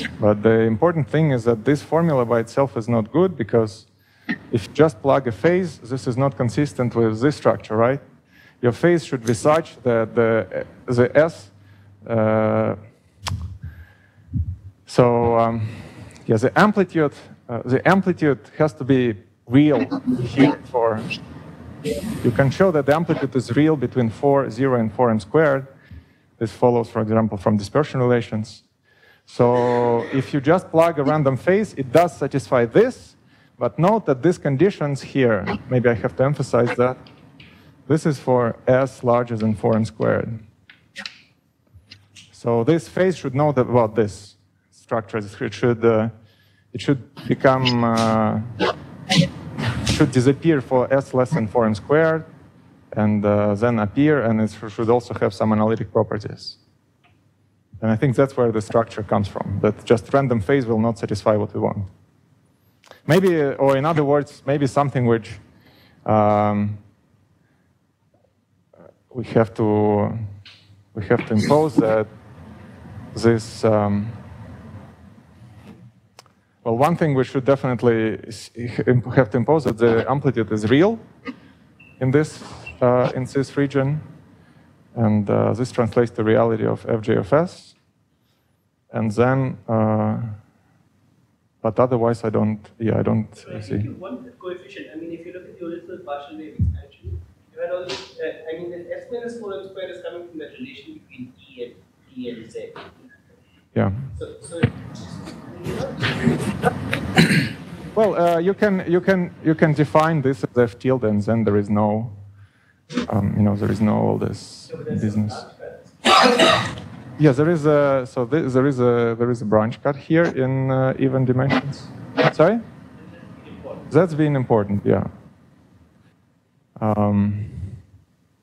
But the important thing is that this formula by itself is not good because if you just plug a phase, this is not consistent with this structure, right? Your phase should be such that the, the S, uh, so um, yeah, the amplitude, uh, the amplitude has to be real here for, you can show that the amplitude is real between 4, 0 and 4m squared. This follows, for example, from dispersion relations. So if you just plug a random phase, it does satisfy this, but note that these conditions here, maybe I have to emphasize that, this is for s larger than 4m squared. So this phase should know about this structure. It should, uh, it should become, uh, should disappear for s less than 4m squared, and uh, then appear, and it should also have some analytic properties. And I think that's where the structure comes from, that just random phase will not satisfy what we want. Maybe, or in other words, maybe something which um, we have to we have to impose that this um, well one thing we should definitely have to impose that the amplitude is real in this uh, in this region and uh, this translates to reality of fj of s and then uh, but otherwise i don't yeah i don't So I see think you want the coefficient. I mean, if you look at the original partial wave expansion, you all this. Uh, I mean, the s minus 4m squared is coming from that relation between e and e and z. yeah So, so Well, uh, you can you can you can define this as f tilde, and then there is no, um, you know, there is no all this business. Yeah, there is a so th- there is a there is a branch cut here in uh, even dimensions. Sorry, that's been important. Yeah. Um,